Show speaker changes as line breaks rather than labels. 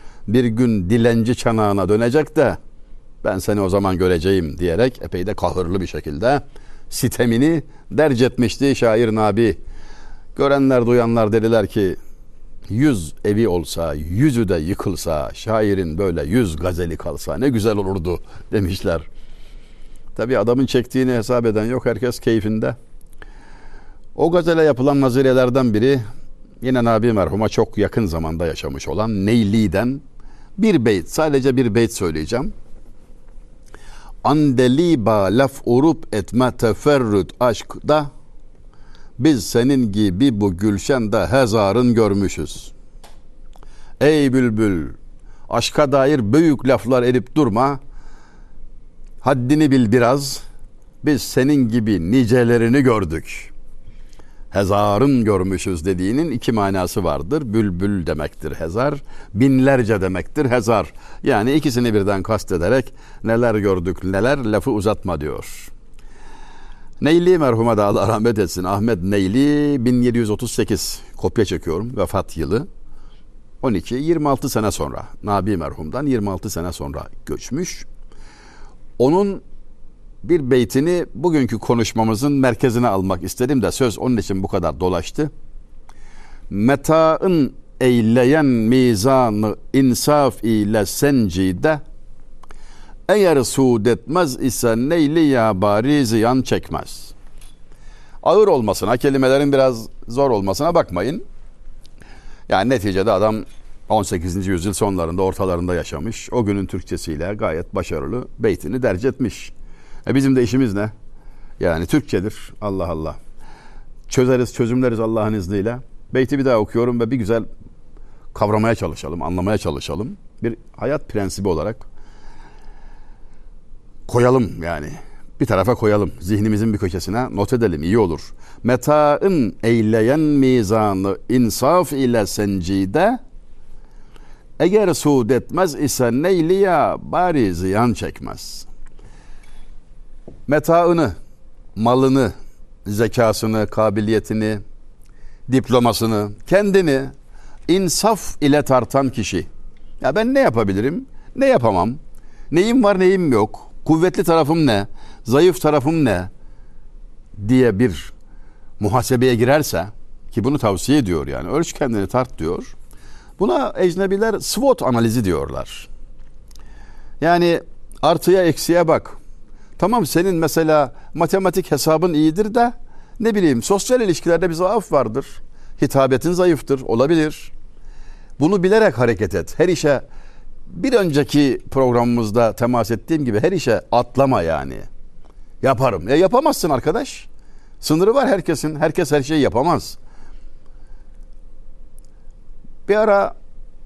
bir gün dilenci çanağına dönecek de ben seni o zaman göreceğim diyerek epey de kahırlı bir şekilde sitemini derc etmişti şair Nabi. Görenler duyanlar dediler ki yüz evi olsa, yüzü de yıkılsa, şairin böyle yüz gazeli kalsa ne güzel olurdu demişler. Tabi adamın çektiğini hesap eden yok. Herkes keyfinde. O gazele yapılan nazirelerden biri yine Nabi merhuma çok yakın zamanda yaşamış olan Neyli'den bir beyt, sadece bir beyt söyleyeceğim. Andeliba laf urup etme teferrüt aşkda biz senin gibi bu gülşende hezarın görmüşüz. Ey bülbül, aşka dair büyük laflar edip durma. Haddini bil biraz. Biz senin gibi nicelerini gördük. Hezarın görmüşüz dediğinin iki manası vardır. Bülbül demektir hezar, binlerce demektir hezar. Yani ikisini birden kastederek neler gördük neler lafı uzatma diyor. Neyli merhuma da Allah rahmet etsin. Ahmet Neyli 1738 kopya çekiyorum vefat yılı. 12 26 sene sonra Nabi merhumdan 26 sene sonra göçmüş. Onun bir beytini bugünkü konuşmamızın merkezine almak istedim de söz onun için bu kadar dolaştı. Metaın eyleyen mizanı insaf ile sencide eğer suud etmez ise neyli ya bari ziyan çekmez. Ağır olmasına, kelimelerin biraz zor olmasına bakmayın. Yani neticede adam 18. yüzyıl sonlarında, ortalarında yaşamış. O günün Türkçesiyle gayet başarılı beytini derc etmiş. E bizim de işimiz ne? Yani Türkçedir. Allah Allah. Çözeriz, çözümleriz Allah'ın izniyle. Beyti bir daha okuyorum ve bir güzel kavramaya çalışalım, anlamaya çalışalım. Bir hayat prensibi olarak koyalım yani. Bir tarafa koyalım. Zihnimizin bir köşesine not edelim. iyi olur. Metaın eyleyen mizanı insaf ile sencide eğer suud etmez ise neyliya bari ziyan çekmez. Metaını, malını, zekasını, kabiliyetini, diplomasını, kendini insaf ile tartan kişi. Ya ben ne yapabilirim? Ne yapamam? Neyim var neyim yok? Kuvvetli tarafım ne? Zayıf tarafım ne? diye bir muhasebeye girerse ki bunu tavsiye ediyor yani ölç kendini tart diyor. Buna ecnebiler SWOT analizi diyorlar. Yani artıya eksiye bak. Tamam senin mesela matematik hesabın iyidir de ne bileyim sosyal ilişkilerde bir zaaf vardır. Hitabetin zayıftır olabilir. Bunu bilerek hareket et. Her işe bir önceki programımızda temas ettiğim gibi her işe atlama yani. Yaparım. E yapamazsın arkadaş. Sınırı var herkesin. Herkes her şeyi yapamaz. Bir ara